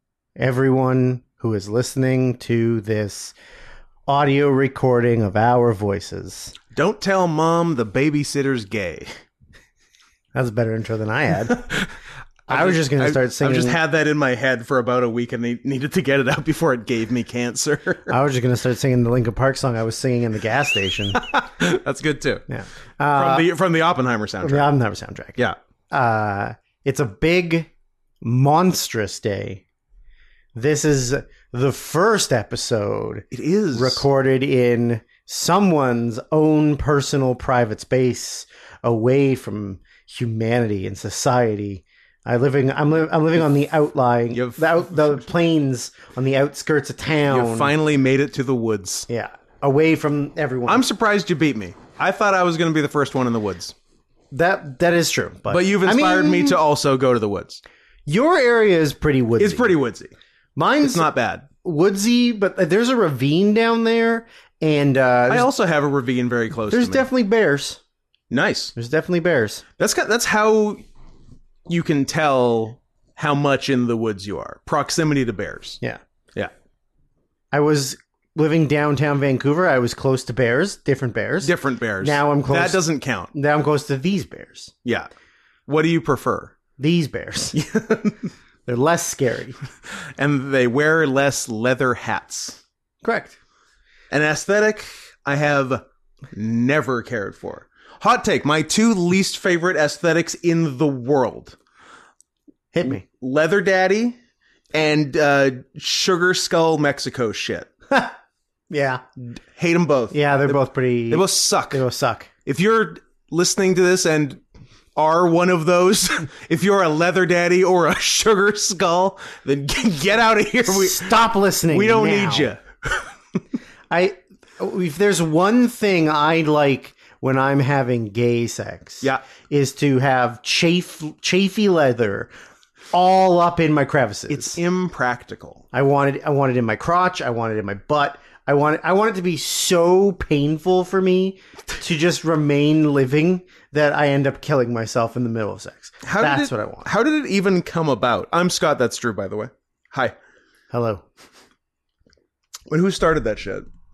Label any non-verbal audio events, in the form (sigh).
everyone who is listening to this audio recording of our voices. Don't tell mom the babysitter's gay. That's a better intro than I (laughs) had. I was just going to I- start singing. I've just had that in my head for about a week and they needed to get it out before it gave me cancer. I was just going to start singing the Linkin Park song I was singing in the gas (laughs) station. (laughs) That's good too. yeah, From uh, the from the Oppenheimer the soundtrack. album never soundtrack. Yeah. Uh, it's a big, monstrous day. This is the first episode It is recorded in someone's own personal private space away from humanity and society. I living I'm li- I'm living on the outlying You've- the, out, the plains on the outskirts of town. You finally made it to the woods. yeah, away from everyone. I'm surprised you beat me. I thought I was going to be the first one in the woods. that that is true, but But you've I inspired mean, me to also go to the woods. Your area is pretty woodsy. It's pretty woodsy. Mine's It's not bad. woodsy, but uh, there's a ravine down there, and uh, I there's, also have a ravine very close there's to me. definitely bears. nice. There's definitely bears. That's ki- that's how you can tell how much in the woods you are. Proximity to bears. Yeah. Yeah. I was living downtown Vancouver. I was close to bears, different bears. Different bears. Now I'm close. That doesn't count. now I'm close to these bears. Yeah. What do you prefer? These (laughs) bears. They're less scary. and they wear less leather hats. Correct. An aesthetic I have never cared for. Hot take, my two least favorite aesthetics in the world. Hit me. Leather daddy and uh, sugar skull Mexico shit. Yeah. Hate them both. Yeah, they're both pretty. They both suck. they both suck. if you're listening to this and are one of those, (laughs) if you're a leather daddy or a (laughs) sugar skull, then (laughs) g- get out of here. We, Stop listening. we don't now. need you. I. If there's one thing I like when I'm having gay sex, Yeah. is to have chafe, chafy leather all up in my crevices. It's impractical. I wanted I wanted in my crotch, I wanted in my butt. I want I want it to be so painful for me to just remain living that I end up killing myself in the middle of sex. How That's did it, what I want. How did it even come about? I'm Scott. That's Drew, by the way. Hi. Hello. But who started that shit?